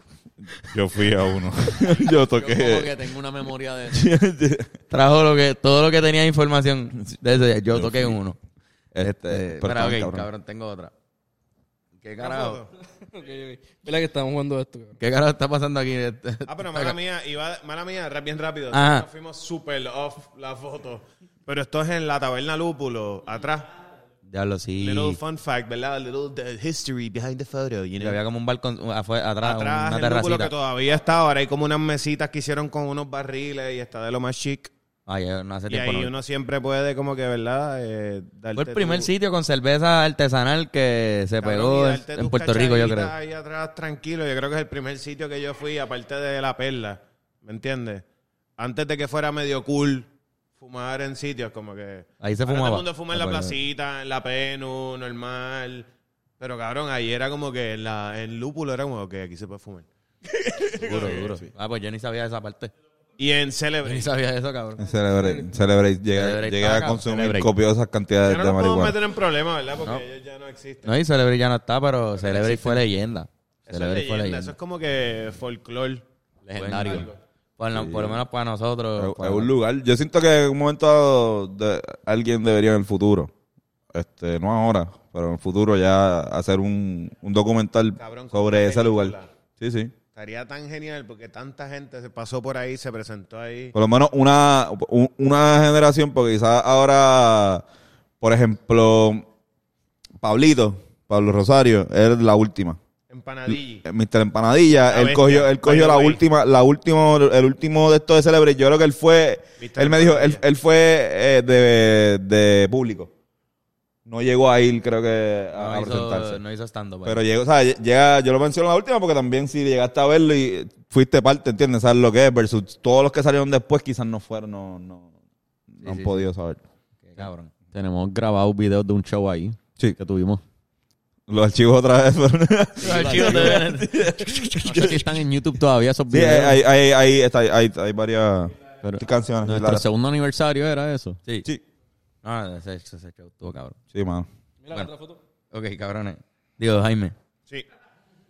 Yo fui a uno. yo Yo como Eh, toqué. este, que tengo una memoria de... Trajo lo que, todo lo que tenía información. De ese día. Yo toqué uno. Este, pero Espera, estaban ok, cabrón. cabrón. tengo otra. ¿Qué carajo? Mira que estamos jugando esto, cabrón. ¿Qué carajo está pasando aquí? Este- Ah, pero mala mía, iba, mala mía, ra- bien rápido. Ajá. Nos fuimos super off la foto. Pero esto es en la taberna Lúpulo, atrás. Diablo, sí. Little fun fact, ¿verdad? Little the history behind the photo, you Y know. había como un balcón un- afuera, atrás, atrás una el Lúpulo terracita. que todavía está ahora. Hay como unas mesitas que hicieron con unos barriles y está de lo más chic. Ay, eh, no hace Y tiempo. ahí no- uno siempre puede como que, ¿verdad? Eh, darte Fue el primer tu- sitio con cerveza artesanal que se Cabrón, pegó y en, darte en tus Puerto Rico, yo creo. cachaditas Ahí atrás, tranquilo. Yo creo que es el primer sitio que yo fui, aparte de La Perla. ¿Me entiendes? Antes de que fuera medio cool fumar en sitios como que... Ahí se Ahora fumaba. Todo el mundo fuma en la Ah, pues. placita, en la Penu, normal. Pero cabrón, ahí era como que en la, en Lúpulo era como que aquí se puede fumar. Duro, duro. Ah, pues yo ni sabía esa parte. Y en Yo ni Celebrate. sabía eso, cabrón. Celebrate, celebrate. Llegué, Celebrate, llegué ah, a cabrón, consumir Celebrate. copiosas cantidades Ya no de nos podemos marihuana. meter en problemas, ¿verdad? Porque ellos ya no existen. No, y Celebrity ya no está, pero Celebrity fue leyenda. eso, es Celebrity fue leyenda, leyenda. eso es como que folclore. legendario. Por, lo- por lo menos para Es- nosotros. Es para- un lugar. Yo siento que en un momento dado de- alguien debería en el futuro, este, no ahora, pero en el futuro ya hacer un, un documental Cabrón, con sobre una ese lugar. película. Sí, sí. Estaría tan genial porque tanta gente se pasó por ahí, se presentó ahí. Por lo menos una, u- una generación, porque quizás ahora, por ejemplo, Pablito, Pablo Rosario, es la última. Empanadilla. Mr. Empanadilla, La él bestia, cogió, él cogió by the la way. última, la último, el último de estos de Celebrity. Yo creo que él fue, Mr. él me dijo, él, Empanadilla. él fue eh, de, de público. No llegó a ir, creo que, a, No a hizo, presentarse. no hizo stand-up. ahí. Pero llegó, o sea, lle- llega, yo lo menciono en la última porque también si llegaste a verlo y fuiste parte, ¿entiendes? Sabes lo que es, versus todos los que salieron después quizás no fueron, no, no, no han sí, podido saber. Qué cabrón. Tenemos grabados videos de un show ahí Sí. que tuvimos. Los archivos otra vez fueron- No sé si están en YouTube todavía esos Sí, videos. hay, hay, hay, hay- está- hay- hay varias Pero- canciones. Nuestro largas. segundo aniversario era eso. Sí. Sí, No, ese, ese ese show estuvo cabrón. sí, mano. Mira la otra foto. Ok, cabrones. Digo, Jaime. Sí.